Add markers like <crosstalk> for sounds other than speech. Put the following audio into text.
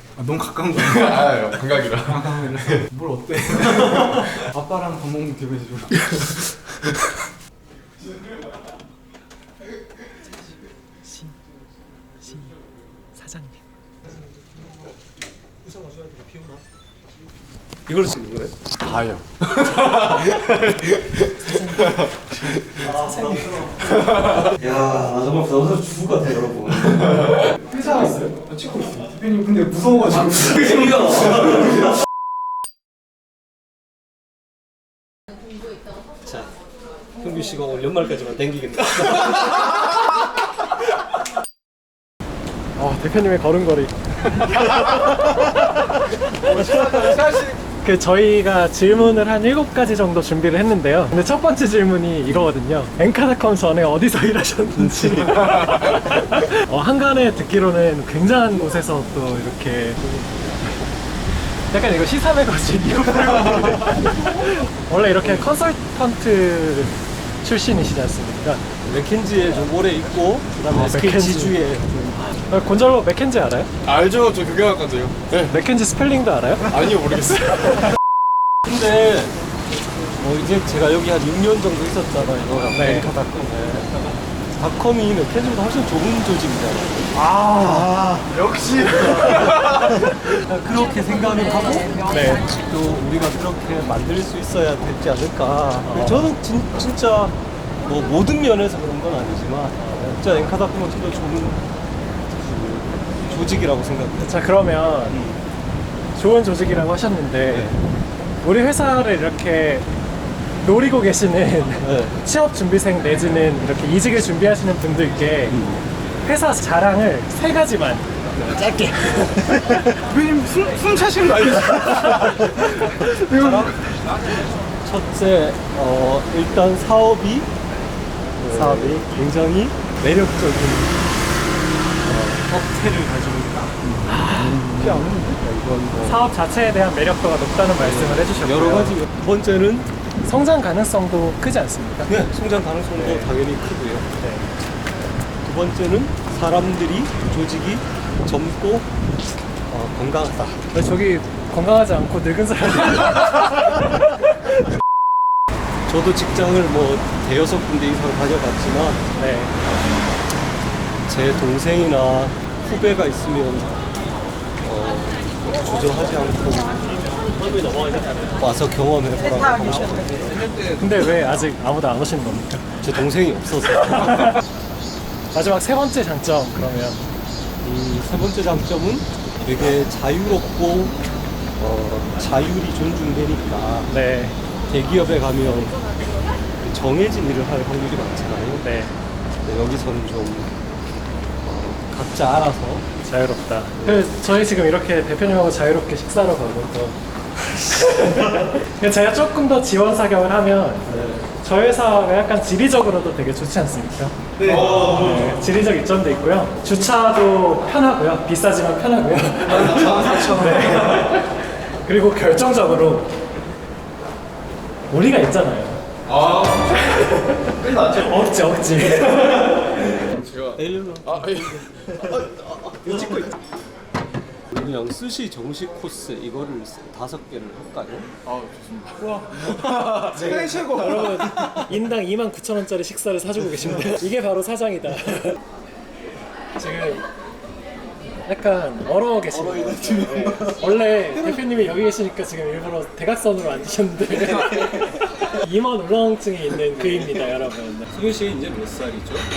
아, 너무 가까운 거야. <laughs> 아, 감각이라. 뭘 어때? <laughs> 아빠랑 밥 먹는 기분이 좋아. 이걸 쓰는 거예요? 다요. <laughs> 야, 나 정말 부담스러워 죽을 것 같아, 여러분. <laughs> 회사 있어요? 나 찍고 있어. 대표님 근데 무서워가지고. <laughs> 자, 형규 씨가 오늘 연말까지만 땡기겠네. 어, 대표님의 걸음걸이. 그 저희가 질문을 한 7가지 정도 준비를 했는데요. 근데 첫 번째 질문이 이거거든요. 엔카닷컴 전에 어디서 <laughs> 일하셨는지. <laughs> 어, 한간에 듣기로는 굉장한 곳에서 또 이렇게 약간 이거 시사회 거지. 이거 <laughs> 원래 이렇게 컨설턴트 출신이시지 않습니까? 맥켄지에 좀 오래 있고, 그 다음에 아, SK 맥켄지. 지주에 좀 어, 곤절로 맥켄지 알아요? 알죠? 저 교경할 건데요. 네. 맥켄지 스펠링도 알아요? 아니요, 모르겠어요. <laughs> 근데 뭐 이제 제가 여기 한 6년 정도 있었잖아요. 네. 네. 닷컴이 맥켄지보다 훨씬 좋은 조직이잖아요. 아, 역시. <laughs> 그렇게 생각을 하고 네. 또 우리가 그렇게 만들 수 있어야 되지 않을까. 저는 진, 진짜 뭐 모든 면에서 그런 건 아니지만 진짜 엔카닷컴은 진짜 좋은 그 조직이라고 생각해요. 자 그러면 좋은 조직이라고 하셨는데 우리 회사를 이렇게 노리고 계시는 네. <laughs> 취업 준비생 내지는 이렇게 이직을 준비하시는 분들께 회사 자랑을 세 가지만 짧게 <laughs> 대표님 숨, 숨 차시는 거 아니에요? <laughs> 첫째, 어, 일단 사업이 사업이 굉장히 매력적인 어, 형태를 가지고 있다. 이건 뭐 사업 자체에 대한 매력도가 높다는 말씀을 해주셨고요. 여러 가지. 두 번째는 성장 가능성도 크지 않습니까? 네, 성장 가능성도 네. 당연히 크고요. 네. 두 번째는 사람들이 조직이 젊고 어, 건강하다. 근데 저기 건강하지 않고 늙은 사람이 <laughs> 저도 직장을 뭐 대여섯 군데 이상 다녀봤지만 네. 제 동생이나 후배가 있으면 어, 주저하지 않고 와서 경험해보라고 하고 싶어요. 근데 왜 아직 아무도 안 오시는 겁니까? 제 동생이 없어서. <laughs> 마지막 세 번째 장점 그러면 음, 세 번째 장점은 되게 자유롭고 어, 자율이 존중되니까 네. 대기업에 가면 정해진 일을 할 확률이 많잖아요. 네. 근데 여기서는 좀 어, 각자 알아서 자유롭다. 그 저희 지금 이렇게 대표님하고 자유롭게 식사로 가고 또 제가 조금 더 지원 사격을 하면 저희 회사가 약간 지리적으로도 되게 좋지 않습니까? 네. 네, 지리적 이점도 있고요. 주차도 편하고요. 비싸지만 편하고요. 네. 그리고 결정적으로 우리가 있잖아요. 아, <laughs> 억지 억지. 일로 아, 예. 그냥 스시 정식 코스 이거를 다섯 개를 할까요? 아, 좋습니다. 세계 최고. 여러분 인당 2만 9천 원짜리 식사를 사주고 계십니다. 이게 바로 사장이다. 지금 약간 얼어 계시네요. 네. 원래 대표님이 여기 계시니까 지금 일부러 대각선으로 앉으셨는데 2만 울렁증이 있는 그입니다, 여러분. 승현 씨 이제 몇 살이죠?